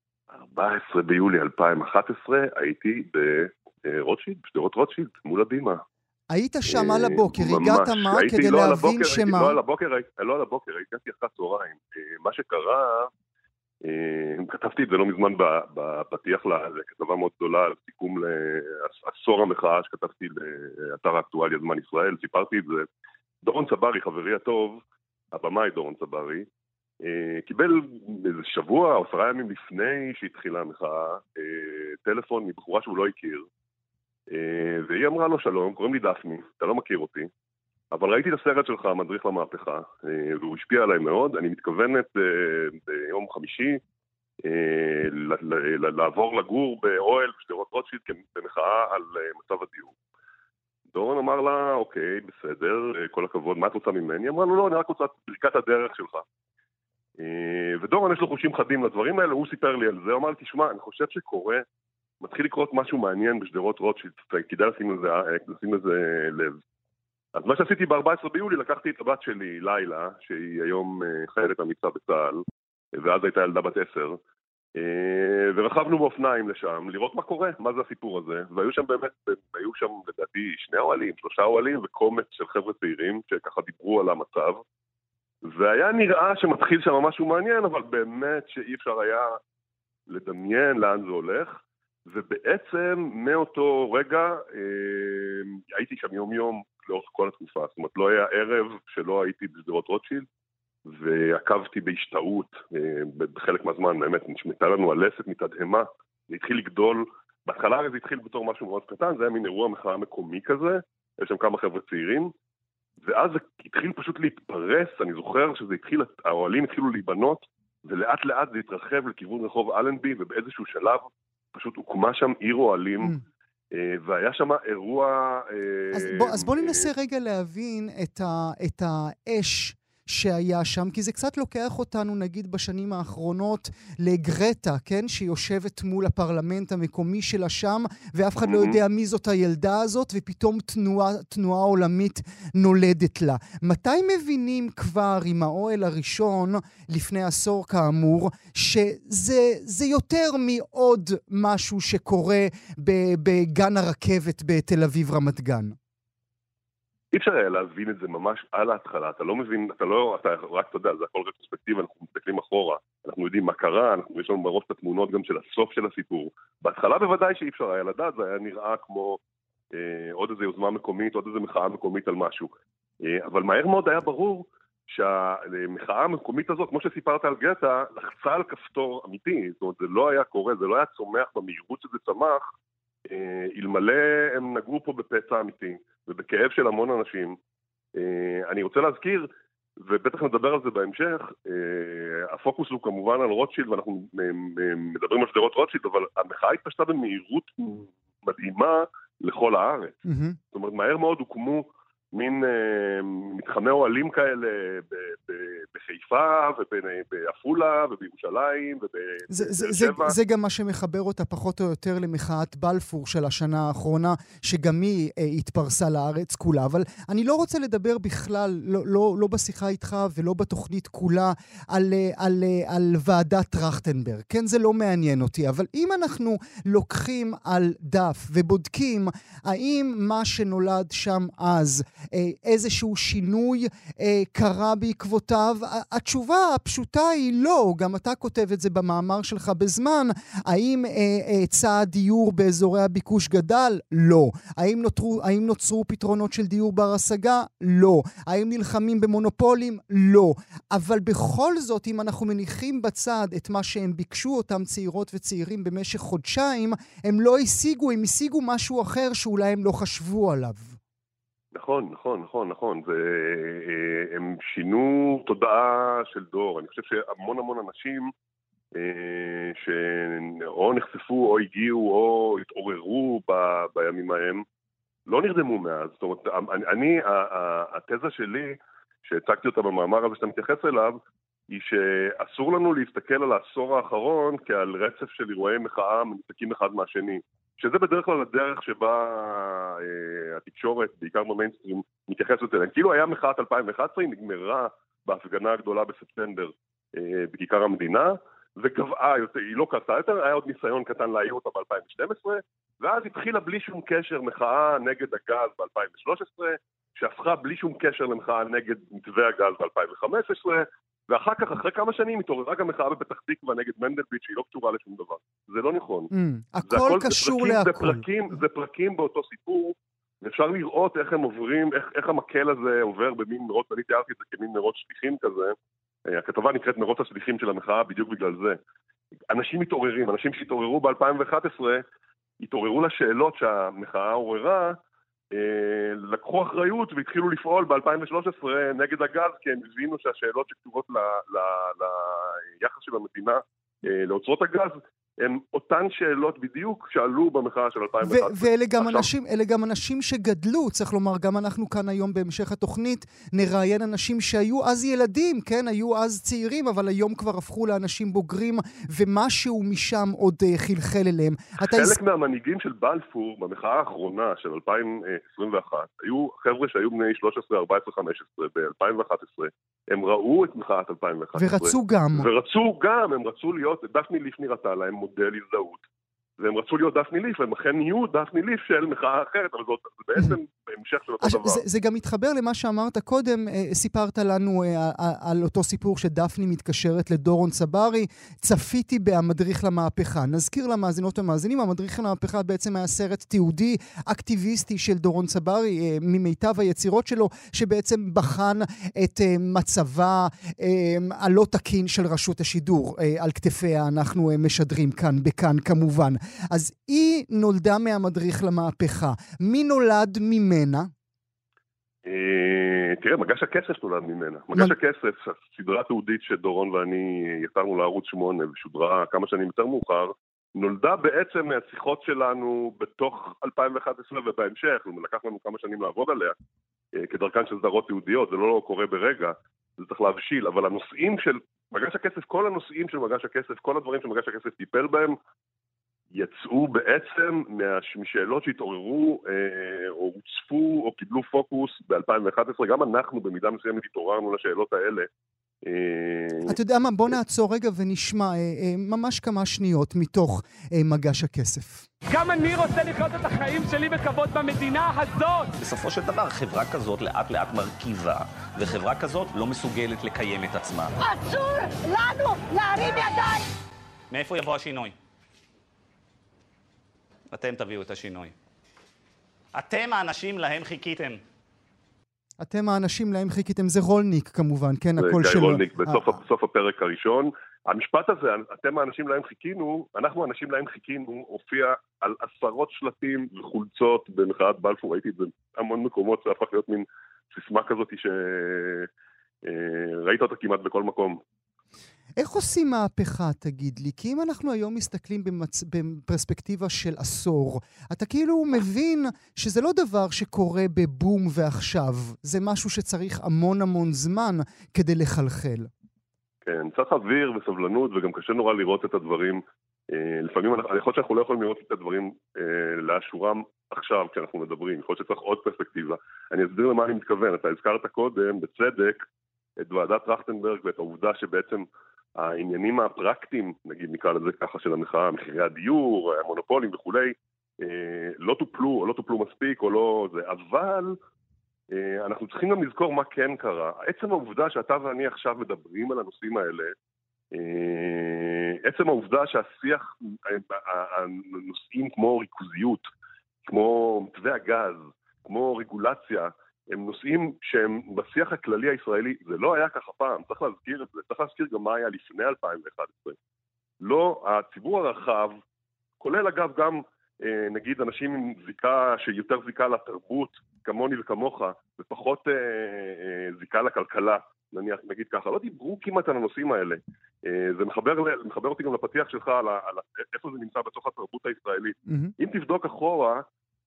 14 ביולי 2011 הייתי ברוטשילד, בשדרות רוטשילד, מול הבימה. היית שם על הבוקר, הגעת מה כדי לא להבין שמה? לא על הבוקר, לא על הבוקר, הגעתי אחת צהריים. אה, מה שקרה, אה, כתבתי את זה לא מזמן בפתיח לכתבה מאוד גדולה על סיכום לעשור המחאה שכתבתי לאתר האקטואליה זמן ישראל, סיפרתי את זה. דורון צברי, חברי הטוב, הבמאי דורון צברי, אה, קיבל איזה שבוע או עשרה ימים לפני שהתחילה המחאה אה, טלפון מבחורה שהוא לא הכיר אה, והיא אמרה לו שלום, קוראים לי דפני, אתה לא מכיר אותי אבל ראיתי את הסרט שלך, מדריך למהפכה, והוא השפיע עליי מאוד. אני מתכוונת ביום חמישי לעבור לגור באוהל בשדרות רוטשילד במחאה על מצב הדיור. דורון אמר לה, אוקיי, בסדר, אה, כל הכבוד, מה את רוצה ממני? היא אמרה לו, לא, אני רק רוצה את ברכת הדרך שלך. אה, ודורון יש לו חושים חדים לדברים האלה, הוא סיפר לי על זה, הוא אמר לי, תשמע, אני חושב שקורה, מתחיל לקרות משהו מעניין בשדרות רוטשילד, כדאי לשים לזה, אה, לשים לזה לב. אז מה שעשיתי ב-14 ביולי, לקחתי את הבת שלי, לילה, שהיא היום חיילת אמיצה בצה"ל, ואז הייתה ילדה בת עשר, אה, ורכבנו באופניים לשם, לראות מה קורה, מה זה הסיפור הזה, והיו שם באמת, היו שם לדעתי שני אוהלים, שלושה אוהלים וקומץ של חבר'ה צעירים שככה דיברו על המצב, והיה נראה שמתחיל שם משהו מעניין, אבל באמת שאי אפשר היה לדמיין לאן זה הולך, ובעצם מאותו רגע אה, הייתי שם יום יום לאורך כל התקופה, זאת אומרת לא היה ערב שלא הייתי בשדרות רוטשילד, ועקבתי בהשתאות אה, בחלק מהזמן, באמת, נשמטה לנו הלסת מתדהמה, זה התחיל לגדול, בהתחלה זה התחיל בתור משהו מאוד קטן, זה היה מין אירוע מחאה מקומי כזה, יש שם כמה חבר'ה צעירים, ואז זה התחיל פשוט להתפרס, אני זוכר שזה התחיל, האוהלים התחילו להיבנות, ולאט לאט זה התרחב לכיוון רחוב אלנבי, ובאיזשהו שלב פשוט הוקמה שם עיר אוהלים. Mm. והיה שם אירוע... אז בוא, אז בוא ננסה רגע להבין את, ה, את האש שהיה שם? כי זה קצת לוקח אותנו, נגיד, בשנים האחרונות לגרטה, כן? שיושבת מול הפרלמנט המקומי שלה שם, ואף אחד לא יודע מי זאת הילדה הזאת, ופתאום תנועה, תנועה עולמית נולדת לה. מתי מבינים כבר עם האוהל הראשון, לפני עשור כאמור, שזה יותר מעוד משהו שקורה בגן הרכבת בתל אביב-רמת גן? אי אפשר היה להבין את זה ממש על ההתחלה, אתה לא מבין, אתה לא, אתה רק, אתה יודע, זה הכל רטרוספקטיבי, אנחנו מסתכלים אחורה, אנחנו יודעים מה קרה, אנחנו, יש לנו בראש את התמונות גם של הסוף של הסיפור. בהתחלה בוודאי שאי אפשר היה לדעת, זה היה נראה כמו אה, עוד איזו יוזמה מקומית, עוד איזו מחאה מקומית על משהו. אה, אבל מהר מאוד היה ברור שהמחאה המקומית הזאת, כמו שסיפרת על גטה, לחצה על כפתור אמיתי, זאת אומרת, זה לא היה קורה, זה לא היה צומח במהירות שזה צמח, אלמלא הם נגעו פה בפצע אמיתי ובכאב של המון אנשים. אה, אני רוצה להזכיר, ובטח נדבר על זה בהמשך, אה, הפוקוס הוא כמובן על רוטשילד, ואנחנו מדברים על שדרות רוטשילד, אבל המחאה התפשטה במהירות מדהימה לכל הארץ. Mm-hmm. זאת אומרת, מהר מאוד הוקמו מין אה, מתחמי אוהלים כאלה ב, ב, בחיפה ובעפולה ובירושלים ובבאר שבע. זה גם מה שמחבר אותה פחות או יותר למחאת בלפור של השנה האחרונה, שגם היא אה, התפרסה לארץ כולה. אבל אני לא רוצה לדבר בכלל, לא, לא, לא בשיחה איתך ולא בתוכנית כולה, על, אה, על, אה, על ועדת טרכטנברג. כן, זה לא מעניין אותי. אבל אם אנחנו לוקחים על דף ובודקים האם מה שנולד שם אז, אה, איזשהו שינוי אה, קרה בעקבותיו? התשובה הפשוטה היא לא, גם אתה כותב את זה במאמר שלך בזמן. האם אה, היצע הדיור באזורי הביקוש גדל? לא. האם נותרו, האם נוצרו פתרונות של דיור בר השגה? לא. האם נלחמים במונופולים? לא. אבל בכל זאת, אם אנחנו מניחים בצד את מה שהם ביקשו, אותם צעירות וצעירים במשך חודשיים, הם לא השיגו, הם השיגו משהו אחר שאולי הם לא חשבו עליו. נכון, נכון, נכון, נכון. זה, אה, הם שינו תודעה של דור. אני חושב שהמון המון אנשים אה, שאו נחשפו או הגיעו או התעוררו ב, בימים ההם, לא נרדמו מאז. זאת אומרת, אני, התזה שלי, שהצגתי אותה במאמר הזה שאתה מתייחס אליו, היא שאסור לנו להסתכל על העשור האחרון כעל רצף של אירועי מחאה מנותקים אחד מהשני. שזה בדרך כלל הדרך שבה אה, התקשורת, בעיקר במיינסטרים, מתייחסת אליהם. כאילו היה מחאת 2011, היא נגמרה בהפגנה הגדולה בספטמבר אה, בכיכר המדינה, וגבעה, היא לא קרתה יותר, היה עוד ניסיון קטן להעיר אותה ב-2012, ואז התחילה בלי שום קשר מחאה נגד הגז ב-2013, שהפכה בלי שום קשר למחאה נגד מתווה הגז ב-2015, ואחר כך, אחרי כמה שנים, התעוררה גם מחאה בפתח תקווה נגד מנדלבליט שהיא לא קשורה לשום דבר. זה לא נכון. Mm, הכל הכל קשור להכל. זה פרקים, זה פרקים באותו סיפור, ואפשר לראות איך הם עוברים, איך, איך המקל הזה עובר במין מרוץ, אני תיארתי את זה כמין מרוץ שליחים כזה. אה, הכתבה נקראת מרוץ השליחים של המחאה בדיוק בגלל זה. אנשים מתעוררים, אנשים שהתעוררו ב-2011, התעוררו לשאלות שהמחאה עוררה, לקחו אחריות והתחילו לפעול ב-2013 נגד הגז כי הם הבינו שהשאלות שקשורות ליחס של המדינה אה, לאוצרות הגז הן אותן שאלות בדיוק שעלו במחאה של 2011. ואלה גם, עכשיו... אנשים, גם אנשים שגדלו, צריך לומר, גם אנחנו כאן היום בהמשך התוכנית נראיין אנשים שהיו אז ילדים, כן? היו אז צעירים, אבל היום כבר הפכו לאנשים בוגרים, ומשהו משם עוד uh, חלחל אליהם. חלק אתה... מהמנהיגים של בלפור במחאה האחרונה של 2021 היו חבר'ה שהיו בני 13, 14, 15 ב-2011. הם ראו את מחאת 2011. ורצו גם. ורצו גם, הם רצו להיות, דפני ליף נראתה להם מודל הזדהות. והם רצו להיות דפני ליף, והם אכן נהיו דפני ליף של מחאה אחרת, אבל זאת בעצם המשך של אותו דבר. זה, זה גם מתחבר למה שאמרת קודם, אה, סיפרת לנו אה, על אותו סיפור שדפני מתקשרת לדורון צברי, צפיתי ב"המדריך למהפכה". נזכיר למאזינות ומאזינים, המדריך למהפכה בעצם היה סרט תיעודי אקטיביסטי של דורון צברי, אה, ממיטב היצירות שלו, שבעצם בחן את מצבה הלא תקין של רשות השידור. על כתפיה אנחנו משדרים כאן, בכאן כמובן. אז היא נולדה מהמדריך למהפכה. מי נולד ממנה? אה, תראה, מגש הכסף נולד ממנה. מגש הכסף, סדרה תעודית שדורון ואני יצרנו לערוץ 8 ושודרה כמה שנים יותר מאוחר, נולדה בעצם מהשיחות שלנו בתוך 2011 ובהמשך, לקח לנו כמה שנים לעבוד עליה, אה, כדרכן של סדרות יהודיות, זה לא קורה ברגע. זה צריך להבשיל, אבל הנושאים של מגש הכסף, כל הנושאים של מגש הכסף, כל הדברים שמגש הכסף טיפל בהם, יצאו בעצם משאלות שהתעוררו אה, או הוצפו או קיבלו פוקוס ב-2011, גם אנחנו במידה מסוימת התעוררנו לשאלות האלה. אה, אתה יודע מה, בוא נעצור רגע ונשמע אה, ממש כמה שניות מתוך מגש הכסף. גם אני רוצה לחיות את החיים שלי בכבוד במדינה הזאת! בסופו של דבר, חברה כזאת לאט לאט מרכיבה, וחברה כזאת לא מסוגלת לקיים את עצמה. אסור לנו להרים ידיים! מאיפה יבוא השינוי? אתם תביאו את השינוי. אתם האנשים להם חיכיתם. אתם האנשים להם חיכיתם, זה רולניק כמובן, כן, הכל שלו. זה גיא רולניק בסוף, בסוף הפרק הראשון. המשפט הזה, אתם האנשים להם חיכינו, אנחנו האנשים להם חיכינו, הופיע על עשרות שלטים וחולצות במחאת בלפור, ראיתי את זה בהמון מקומות, זה הפך להיות מין סיסמה כזאת שראית אותה כמעט בכל מקום. איך עושים מהפכה, תגיד לי? כי אם אנחנו היום מסתכלים במצ... בפרספקטיבה של עשור, אתה כאילו מבין שזה לא דבר שקורה בבום ועכשיו, זה משהו שצריך המון המון זמן כדי לחלחל. כן, צריך אוויר וסבלנות, וגם קשה נורא לראות את הדברים. אה, לפעמים, אני חושב שאנחנו לא יכולים לראות את הדברים אה, לאשורם עכשיו, כשאנחנו מדברים. יכול להיות שצריך עוד פרספקטיבה. אני אסביר למה אני מתכוון. אתה הזכרת קודם, בצדק, את ועדת טרכטנברג ואת העובדה שבעצם העניינים הפרקטיים, נגיד נקרא לזה ככה, של המחאה, מחירי הדיור, המונופולים וכולי, אה, לא טופלו או לא טופלו מספיק או לא זה, אבל אה, אנחנו צריכים גם לזכור מה כן קרה. עצם העובדה שאתה ואני עכשיו מדברים על הנושאים האלה, אה, עצם העובדה שהשיח, הנושאים כמו ריכוזיות, כמו מתווה הגז, כמו רגולציה, הם נושאים שהם בשיח הכללי הישראלי, זה לא היה ככה פעם, צריך להזכיר את זה, צריך להזכיר גם מה היה לפני 2011. לא, הציבור הרחב, כולל אגב גם אה, נגיד אנשים עם זיקה, שיותר זיקה לתרבות, כמוני וכמוך, ופחות אה, אה, זיקה לכלכלה, נניח, נגיד ככה, לא דיברו כמעט על הנושאים האלה. אה, זה מחבר, מחבר אותי גם לפתיח שלך על, על איפה זה נמצא בתוך התרבות הישראלית. Mm-hmm. אם תבדוק אחורה,